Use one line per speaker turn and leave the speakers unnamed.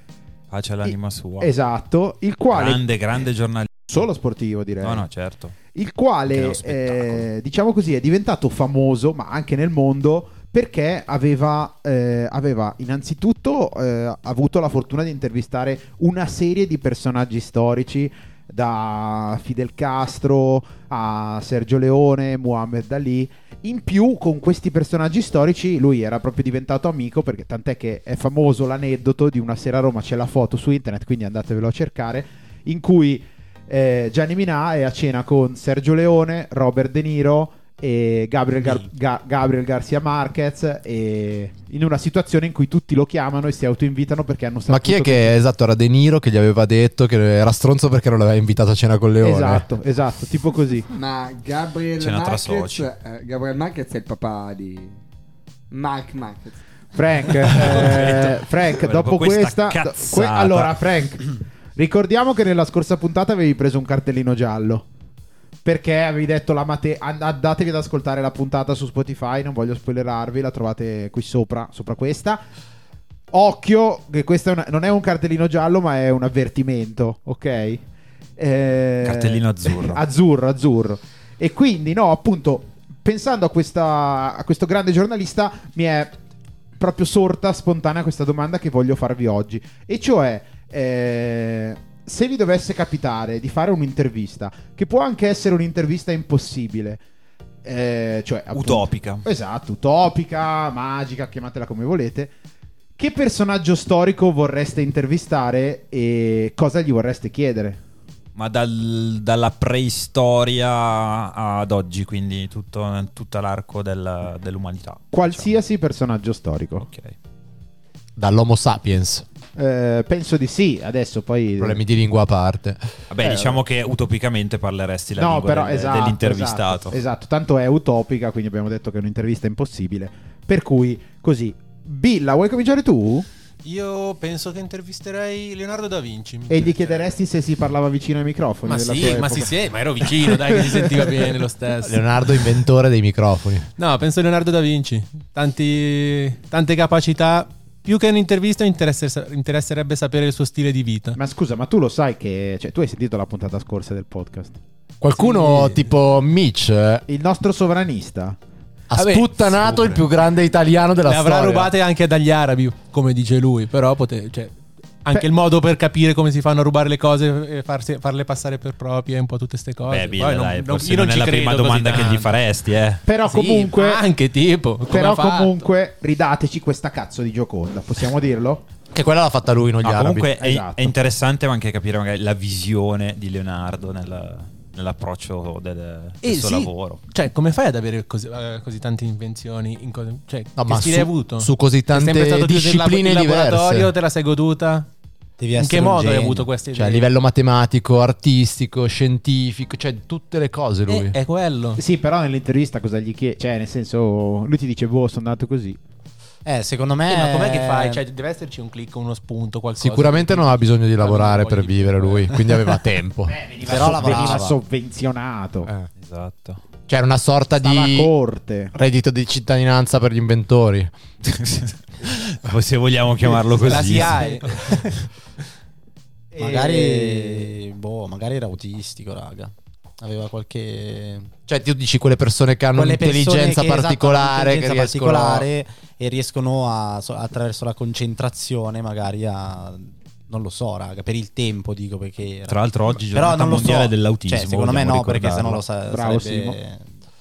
Pace all'anima sua.
esatto, il Eh, quale... Eh.
Grande, grande giornalista.
Solo sportivo direi.
No, no, certo.
il
Anche
quale
nello spettacolo.
eh, diciamo così è diventato famoso ma anche nel mondo perché aveva, eh, aveva innanzitutto eh, avuto la fortuna di intervistare una serie di personaggi storici da Fidel Castro a Sergio Leone, Muhammad Ali. In più con questi personaggi storici lui era proprio diventato amico perché tant'è che è famoso l'aneddoto di una sera a Roma, c'è la foto su internet quindi andatevelo a cercare, in cui eh, Gianni Minà è a cena con Sergio Leone, Robert De Niro e Gabriel, Gar-
Mm.
Ga- Gabriel Garcia Marquez e in una situazione in cui tutti lo chiamano e si autoinvitano perché hanno
Ma chi è
saputo
che esatto era De Niro che gli aveva detto che era stronzo perché non l'aveva invitato a cena con Leone?
Esatto, esatto, tipo così.
Ma Gabriel
C'è una tra
Marquez,
soci.
eh, Gabriel Marquez è il papà di Mark Marquez.
Frank, eh,
detto.
Frank,
Guarda,
dopo questa,
questa
do- que-
cazzata.
allora, Frank, ricordiamo che nella scorsa puntata avevi preso un cartellino giallo. Perché avevi detto la mate- and- andatevi ad ascoltare la puntata su Spotify, non voglio spoilerarvi, la trovate qui sopra, sopra questa. Occhio, che questo è una- non è un cartellino giallo, ma è un avvertimento, ok? Eh,
Cartellino azzurro.
azzurro, azzurro. E quindi, no, appunto, pensando a, questa, a questo grande giornalista, mi è proprio sorta spontanea questa domanda che voglio farvi oggi. E cioè, eh, se vi dovesse capitare di fare un'intervista, che può anche essere un'intervista impossibile, eh, cioè appunto-
Utopica.
Esatto, utopica, magica, chiamatela come volete. Che personaggio storico vorreste intervistare e cosa gli vorreste chiedere?
Ma dal- dalla preistoria ad oggi, quindi tutto, tutto l'arco del- dell'umanità.
Qualsiasi personaggio storico.
diciamo. Ok.
Dall'Homo sapiens,
Eh, penso di sì, adesso poi...
problemi di lingua a parte.
Vabbè,
Eh,
diciamo che utopicamente parleresti la
no,
lingua
però,
del-
esatto,
dell'intervistato.
Esatto, esatto, tanto è utopica, quindi abbiamo detto che è un'intervista impossibile. Per cui, così, Billa, vuoi cominciare tu?
Io penso che intervisterei Leonardo da Vinci. mi
E gli
interessa.
chiederesti se si parlava vicino ai microfoni.
Ma
della
sì,
tua
ma
epoca.
sì, sì, ma ero vicino, dai, che si sentiva bene lo stesso.
Leonardo, inventore dei microfoni.
No, penso a Leonardo da Vinci. Tanti- tante capacità. Più che un'intervista, mi interesse- interesserebbe sapere il suo stile di vita.
Ma scusa, ma tu lo sai che... Cioè, tu hai sentito la puntata scorsa del podcast?
Qualcuno
Sì.
tipo Mitch eh,
Il nostro sovranista.
ha
Vabbè,
sputtanato
sopra.
il più grande italiano della
Le avrà
storia.
rubate anche dagli arabi, come dice lui, però pote- cioè, anche
Beh.
il modo per capire come si fanno a rubare le cose e farsi- farle passare per proprie, un po' tutte queste cose.
Beh,
Poi
Bill, dai, forse non,
ci
è la
credo
prima
così
domanda che gli
tanto.
faresti, eh.
Però
Sì,
comunque...
ma anche tipo. come
Però
ha fatto?
comunque ridateci questa cazzo di Gioconda, possiamo dirlo?
Che quella l'ha fatta lui, non gli
No,
arabi.
comunque è,
Esatto.
è interessante anche capire magari la visione di Leonardo nel- nell'approccio del, del
Eh,
suo
sì.
lavoro.
Cioè, come fai ad avere così, eh, così tante invenzioni? In co- cioè,
No,
che
ma
stile
su-
hai avuto?
su così
Sei sempre
tante
stato chiuso in labo-
discipline
in laboratorio,
diverse.
te la sei goduta?
Devi
in
essere
che
un
modo hai
genio.
avuto queste idee?
Cioè, a livello matematico, artistico, scientifico, cioè tutte le cose lui.
Eh, è quello.
Sì, però nell'intervista cosa gli chiede? Cioè, nel senso, lui ti dice, boh, sono andato così.
Eh, secondo me...
Eh, ma com'è che fai? Cioè, deve esserci un click, uno spunto, qualcosa.
Sicuramente non ha bisogno di
Ah,
lavorare
non
per
voglio di
vivere
più,
lui,
eh.
quindi aveva tempo. Eh.
Però
Sov- veniva
lavorava.
Eh.
sovvenzionato.
Esatto.
Cioè, era una sorta
Stava a
di
corte.
reddito di cittadinanza per gli inventori.
Se vogliamo chiamarlo così.
La SIAE.
Magari... Boh, magari era autistico, raga. Aveva qualche...
Cioè, tu dici quelle persone che hanno
quelle persone
un'intelligenza
che, esatto,
particolare,
hanno un'intelligenza
che riescono a-
particolare e riescono a, so- attraverso la concentrazione magari a non lo so raga per il tempo dico perché era-
Tra l'altro oggi
Però
giornata
non lo
mondiale
so.
dell'autismo.
Cioè, secondo me no
vogliamo
perché sennò
ricordarlo.
lo sa-
Bravo,
sarebbe